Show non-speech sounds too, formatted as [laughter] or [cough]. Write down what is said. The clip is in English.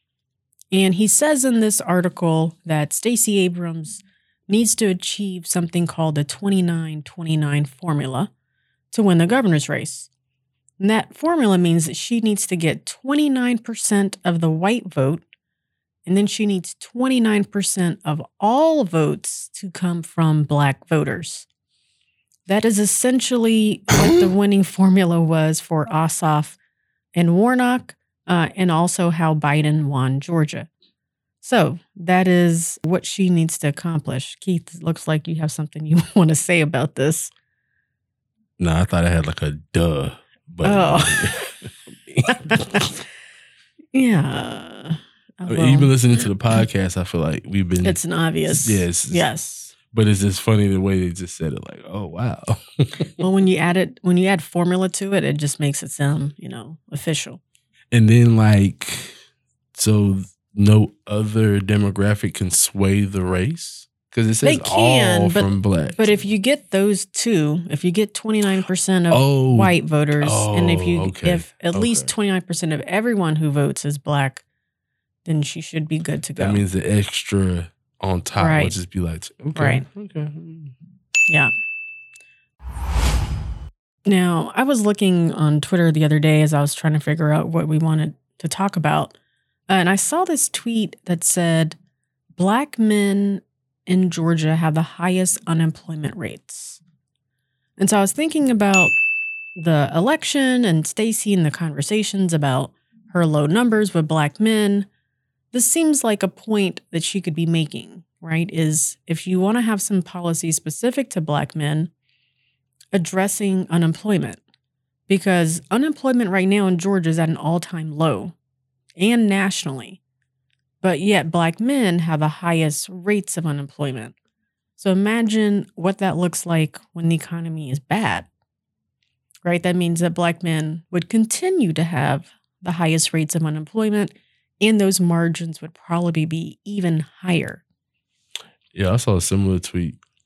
And he says in this article that Stacey Abrams needs to achieve something called the 29 29 formula to win the governor's race. And that formula means that she needs to get 29% of the white vote, and then she needs 29% of all votes to come from black voters. That is essentially what the [coughs] winning formula was for Ossoff and Warnock, uh, and also how Biden won Georgia. So that is what she needs to accomplish. Keith, looks like you have something you [laughs] want to say about this. No, I thought I had like a duh. But Oh. [laughs] [laughs] yeah. I mean, Well, even listening to the podcast, I feel like we've been. it's an obvious. Yes. Yes. But it's just funny the way they just said it. Like, oh wow. [laughs] Well, when you add it, when you add formula to it, it just makes it sound, you know, official. and then like, so no other demographic can sway the race because it says They can, all but- from black. But if you get those two, if you get 29% of oh white voters, and if you Oh, okay. if at least twenty nine percent of everyone who votes is black, then she should be good to go. that means the extra on top Right. would just be like, okay, Right. okay. yeah. Now I was looking on Twitter the other day as I was trying to figure out what we wanted to talk about, and I saw this tweet that said, "Black men in Georgia have the highest unemployment rates," and so I was thinking about the election and Stacey and the conversations about her low numbers with black men, this seems like a point that she could be making, right? Is if you want to have some policy specific to black men, addressing unemployment. Because unemployment right now in Georgia is at an all time low and nationally. But yet, black men have the highest rates of unemployment. So imagine what that looks like when the economy is bad right? That means that black men would continue to have the highest rates of unemployment, and those margins would probably be even higher. Yeah, I saw a similar tweet,